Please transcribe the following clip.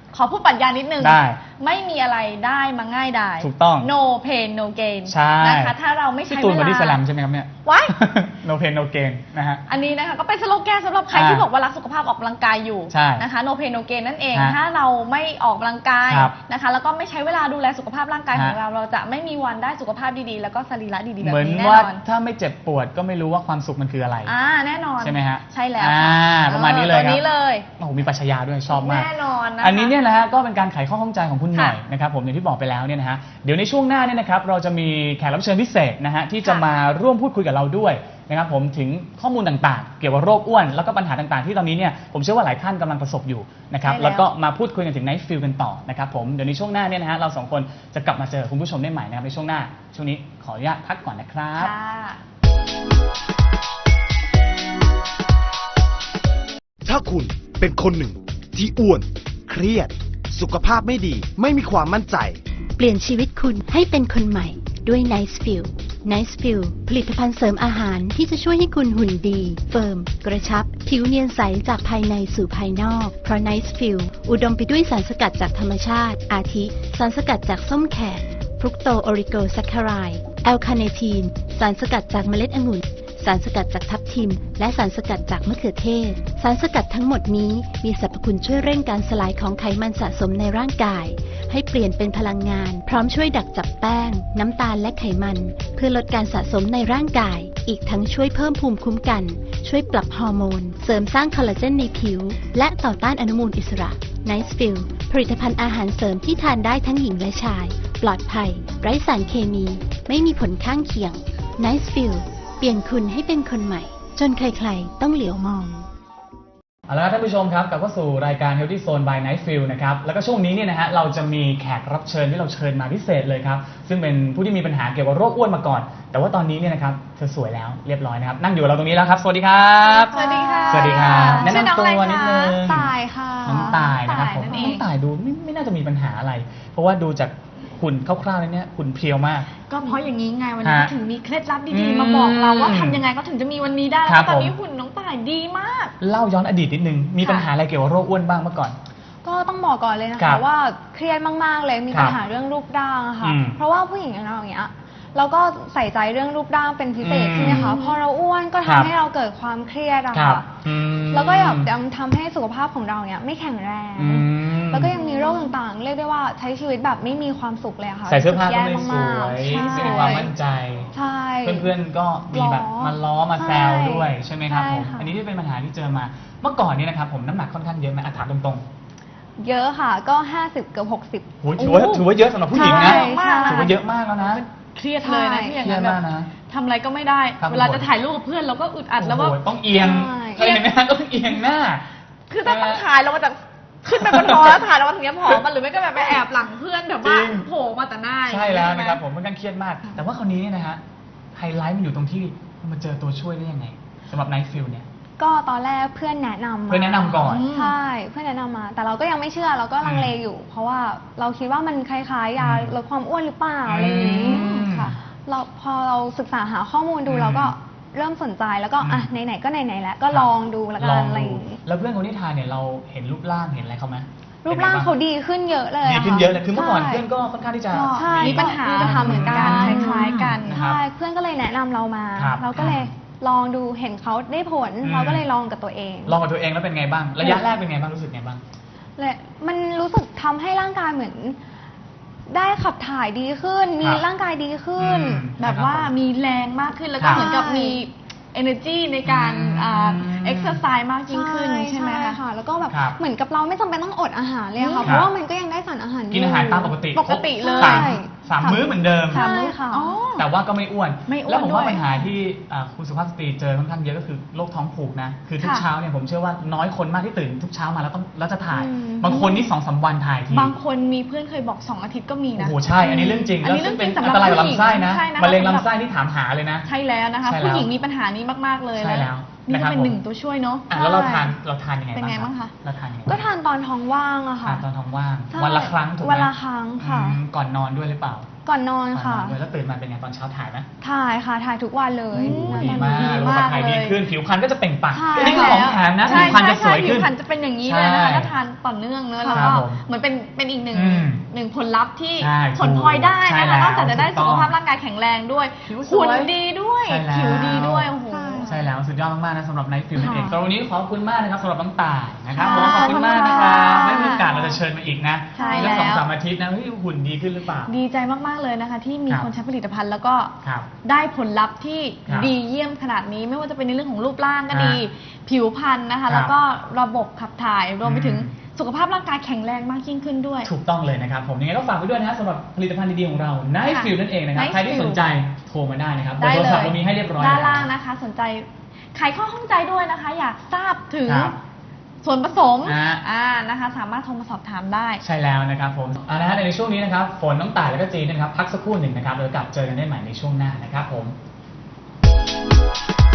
ขอพูดปรัชญานิดนึงได้ ไม่มีอะไรได้มาง่ายดาย ถูกต้อง no pain no gain ใช่ นะคะถ้าเราไม่พี่ใช้ตูนเวบอดี้สแลลา มใช่ไหมครับเนี่ยไว้ no pain no gain นะฮะ อันนี้นะคะก็เป็นสโลแกนสำหรับใครอ่าที่บอกว่ารักสุขภาพออกกำลังกายอยู่ใช่นะคะ no pain no gain นั่นเอง ฮะถ้าเราไม่ออกกำลังกายครับนะคะ แล้วก็ไม่ใช้เวลาดูแลสุขภาพร่างกายของฮะ เรา เราจะไม่มีวันได้สุขภาพดีๆ แล้วก็สรีระดีๆ แบบเหมือนนี้แน่ว่านอนถ้าไม่เจ็บปวดก็ไม่รู้ว่าความสุขมันคืออะไร อ่าแน่นอนใช่ไหมฮะใช่แล้วอ่าค่ะประมาณนี้เลยออครับตัวนี้เลยโอ้โหมีปรัชญาด้วยชอบมาก แน่นอนนะคะ อันนี้เนี่ยนะฮะก็เป็นการไขข้อข้องใจของคุณหน่อยค่ะนะครับผมอย่างที่บอกไปแล้วเนี่ยนะฮะเดี๋ยวในช่วงหน้าเนี่ยนะครับเราจะมีแขกรับเชิญพิเศษนะฮะที่จะค่ะมาร่วมพูดคุยกับเราด้วยนะครับผมถึงข้อมูลต่างๆ เกี่ยวกับโรคอ้วนแล้วก็ปัญหาต่างๆ ที่ตอนนี้เนี่ยผมเชื่อว่าหลายท่านกำลังประสบอยู่นะครับใช่แล้ว แล้วก็มาพูดคุยกันถึงไนท์ฟิลกันต่อนะครับผมเดี๋ยวในช่วงหน้าเนี่ยนะฮะเราสองคนจะกลับมาเจอคุณผู้ชมได้ใหม่นะครับในช่วงหน้า ช่วงนี้ขออนุญาตพักก่อนนะครับ ค่ะ ถ้าคุณเป็นคนหนึ่งที่อ้วน เครียด สุขภาพไม่ดี ไม่มีความมั่นใจ เปลี่ยนชีวิตคุณให้เป็นคนใหม่ด้วย Nice Feel Nice Feel ผลิตภัณฑ์เสริมอาหารที่จะช่วยให้คุณหุ่นดี เฟิร์ม กระชับ ผิวเนียนใสจากภายในสู่ภายนอก เพราะ Nice Fill อุดมไปด้วยสารสกัดจากธรรมชาติ อาทิ สารสกัดจากส้มแขกฟรุกโตโอริโกแซคคารายแอลคาเนทีน สารสกัดจากเมล็ดองุ่น สารสกัดจากทับทิม และสารสกัดจากมะเขือเทศ สารสกัดทั้งหมดนี้มีสรรพคุณช่วยเร่งการสลายของไขมันสะสมในร่างกาย ให้เปลี่ยนเป็นพลังงาน พร้อมช่วยดักจับแป้ง น้ำตาลและไขมัน เพื่อลดการสะสมในร่างกาย อีกทั้งช่วยเพิ่มภูมิคุ้มกัน ช่วยปรับฮอร์โมน เสริมสร้างคอลลาเจนในผิว และต่อต้านอนุมูลอิสระ Nice f i l ผลิตภัณฑ์อาหารเสริมที่ทานได้ทั้งหญิงและชาย ปลอดภัย ไร้สารเคมี ไม่มีผลข้างเคียง Nice f i l เปลี่ยนคุณให้เป็นคนใหม่ จนใครๆ ต้องเหลียวมองเอาละครับท่านผู้ชมครับกลับเข้าสู่รายการ Healthy Zone by Night Field นะครับ แล้วก็ช่วงนี้เนี่ยนะฮะเราจะมีแขกรับเชิญที่เราเชิญมาพิเศษเลยครับ ซึ่งเป็นผู้ที่มีปัญหาเกี่ยวกับโรคอ้วนมาก่อน แต่ว่าตอนนี้เนี่ยนะครับเธอสวยแล้วเรียบร้อยนะครับ นั่งอยู่กับเราตรงนี้แล้วครับ สวัสดีครับ สวัสดีค่ะสวัสดีครับแนะชื่อน้องนำตัวอะไรนิดคะนึงตายค่ะน้องตายนะครับผมนั่นเอน้องงตายดูไม่ไม่น่าจะมีปัญหาอะไร เพราะว่าดูจาก หุ่นคร่าวๆแล้วเนี่ยหุ่นเพรียวมาก ก็เพราะอย่างนี้ไงวันนี้ฮะก็ถึงมีเคล็ดลับอืดีมๆมาบอกเราว่าทำยังไงก็ถึงจะมีวันนี้ได้ครัแล้วบตอนนี้ผม หุ่นน้องตายดีมาก เล่าย้อนอดีตนิดนึง มีปัญหาอะไรเกี่ยวกับโรคอ้วนบ้างเมื่อก่อน ก็ต้องบอกก่อนเลยนะครัคะ บว่าเครียดมาก ๆ เลยมีครับปัญหาเรื่องรูปร่างอะค่ะ อืมเพราะว่าผู้หญิงอย่างเราอย่างเงี้ยเราก็ใส่ใจเรื่องรูปร่างเป็นพิเศษอืมใช่ไหมคะพอเราอ้วนก็ครัทำบให้เราเกิดความเครียดอะครับค่ะ อืมแล้วก็แบบยังทำให้สุขภาพของเราเนี่ยไม่แข็งแรง อืม แล้วก็ยังมีโรคต่างๆ เรียกได้ว่าใช้ชีวิตแบบไม่มีความสุขเลยอะค่ะใส่เสื้อผ้าก็แย่ไม่สมากวยๆใช่ไม่มีความมั่นใจ ใช่ เพื่อนๆก็มีแบบล้อมาล้อมาแซวใช่ด้วยใช่ไหมครับใช่ผมค่ะอันนี้ที่เป็นปัญหาที่เจอมา เมื่อก่อนเนี่ยนะครับผมน้ำหนักค่อนข้างเยอะไหมอะถามตรงเยอะค่ะก็ 50 เกือบ 60ๆโหถือว่าถือว่าเยอะสำหรับผู้หญิงนะใช่ใช่ถือว่าเยอะมากแล้วนะเครียดเลยนะที่อย่างนั้นเครียดแบมากบนะทำอะไรก็ไม่ได้ครับเวลาจะถ่ายรูปกับเพื่อนเราก็อึดอัดแล้วว่าโอ้โหต้องเอียงใช่เคยเห็นไหมฮะต้องเอียงหน้า คือถ้าต้องถ่ายเรามาจาก ขึ้นไปบนหอแล้วถ่ายเรามาถึงเนี้ยผอมมันหรือไม่ก็แบบไปแอบหลังเพื่อนแบบว่าจริง โผล่มาแต่หน้าใช่แล้วไหมนะครับผมมันกันเครียดมาก แต่ว่าคราวนี้เนี่ยนะฮะไฮไลท์มันอยู่ตรงที่มันมาเจอตัวช่วยได้ยังไงสำหรับไนท์ฟิลเนี่ย ก็ตอนแรกเพื่อนแนะนำมาเพื่อนแนะนำก่อนใช่เพื่อนแนะนำมา แต่เราก็ยังไม่เชื่อเราก็ลังเลอยู่ เพราะว่าเราคิดว่ามันคล้ายๆยาอืมลดความอ้วนหรือเปล่าอะไรอย่างนี้อืมค่ะ เราพอเราศึกษาหาข้อมูลดูอืม เราก็ เริ่มสนใจแล้วก็อืมอะไหนๆก็ไหนๆแล้วก็ลองดูแล้วลกัอนงอะไรอดูย่างนี้แล้วเพื่อนคนที่ทานเนี่ยเราเห็นรูปร่างเห็นอะไรเขาไหมรูปร่างเขาป็นไดีขึ้นเยอะเลยบ้างดีขึ้นเยอะเลยคือเมื่อก่อนใช่ เพื่อนก็ค่อนข้างที่จะ ใช่ มีปัญหาปัญหาเหมือนกันคล้ายๆกัน นะครับใช่เพื่อนก็เลยแนะนำเรามา ครับเราก็เลยลองดูเห็นเขาได้ผล อืม เราก็เลยลองกับตัวเองลองกับตัวเองแล้วเป็นไงบ้าง ระยะแรกเป็นไงบ้างรู้สึกไงบ้าง และมันรู้สึกทำให้ร่างกายเหมือน ได้ขับถ่ายดีขึ้น มีครับร่างกายดีขึ้น อืมแบบว่ามีแรงมากขึ้นแล้วครัก็บเหมือนกับมี energy ในการอืมอ่า exercise มากยิ่งขึ้นใช่ไหมคะ ค่ะ แล้วก็แบบครับเหมือนกับเราไม่จำเป็นต้องอดอาหารเลยอะค่ะอืมเพราะว่ามันก็ยังได้สารอาหารกินอาหารตามปกติปกติเลยสามใช่ สามมื้อเหมือนเดิมใช่ค่ะ อ๋อ แต่ว่าก็ไม่อ้วน ไม่อ้วนแล้วผมว่าด้วยปัญหาที่อ่าคุณสุภาพสตรีเจอค่อนข้างเยอะก็คือโรคท้องผูกนะ คือทุกค่ะเช้าเนี่ยผมเชื่อว่าน้อยคนมากที่ตื่นทุกเช้ามาแล้วต้องแล้วจะถ่าย อืม บางคนนี่สองสามวันถ่ายที บางคนมีเพื่อนเคยบอก2อาทิตย์ก็มีโอ้นะโหใช่ อันนี้เรื่องจริงอันแล้วนี้ซึ่งเป็นเรื่องจริงอันตรายกับสำหรับผู้หญิงลำไส้นะใช่นะคะ มะเร็งลำไส้ที่ถามหาเลยนะ ใช่แล้วนะคะ ใช่แล้วผู้หญิงมีปัญหานี้มากๆเลยใช่แล้ว นี่นะครัก็บเป็นหนึ่งผมตัวช่วยเนาะอะแล้วเราทานเราทานยังไงเป็นไงบ้างบ้างคะ เราทานยังไงก็ทานตอนท้องว่างอะค่ะ ทานตอนท้องว่าง ใช่วันละครั้งถูกไหมวันละครั้งค่ะ อืมก่อนนอนด้วยหรือเปล่าก่อนนอนก่อนนค่ะอนด้วยแล้วตื่นมาเป็นไงตอนเช้าถ่ายไหมถ่ายค่ะ ถ่ายทุกวันเลยโอ้โหตอนดีนี้มากดีแล้วมากก็ถ่ายดีเลยขึ้นผิวพรรณก็จะเปล่งปลั่งใช่อันนี้คือของแถมนะใช่ผิวพรรณจะสวยใช่ขึ้นผิวพรรณจะเป็นอย่างนี้เลยนะคะใช่ถ้าทานต่อเนื่องเนอะครัแล้วบก็ผมเหมือนเป็นเป็นอีกหนึ่งอืมหนึ่งผลลัพธ์ที่ใช่ผลพลอยได้ใช่นะคะแล้วนอกจากจะได้ถูกต้สุองขภาพร่างกายแข็งแรงด้วยผิวสวยหุ่นดีด้วยใช่แล้ว ผิวดีด้วยโอ้โห ใช่ แล้วสุดยอดมากๆนะสำหรับไนท์ฟิลนั่นเองค่ะสำหรับวันนี้ขอบคุณมากนะครับสำหรับน้องต่ายนะครับค่ะผมขอบคุณมากนะครับขอบคุณค่ะไม่มีโอกาสเราจะเชิญมาอีกนะใช่อีกสักแล้ว สองสามอาทิตย์นะเฮ้ยหุ่นดีขึ้นหรือเปล่า ดีใจมาก ๆ เลยนะคะ ที่มีครับคนใช้ผลิตภัณฑ์แล้วก็ครับได้ผลลัพธ์ที่ครับดีเยี่ยมขนาดนี้ไม่ว่าจะเป็นในเรื่องของรูปร่างก็ฮะดี ผิวพรรณนะครัคะ บแล้วก็ระบบขับถ่ายรวมไปถึงอืม สุขภาพร่างกายแข็งแรงมากยิ่งขึ้นด้วย ถูกต้องเลยนะครับ ผมยังไงก็ฝากไว้ด้วยนะฮะสำหรับผลิตภัณฑ์ดีๆของเรา Night ค่ะ Feel นั่นเองนะครับ Night ใครที่ Feel สนใจโทรมาได้นะครับได้เบอร์โทรศัพท์เลย เรามีให้เรียบร้อยด้านแล้วล่างนะคะ สนใจไขข้อข้องใจด้วยนะคะ อยากทราบถึงครับ ส่วนผสมฮะ อ่านะคะ สามารถโทรมาสอบถามได้ ใช่แล้วนะครับผมเอาละฮะในช่วงนี้นะครับฝนน้องต่ายแล้วก็จีนนะครับพักสักครู่หนึ่งนะครับแล้วกลับเจอกันได้ใหม่ในช่วงหน้านะครับผม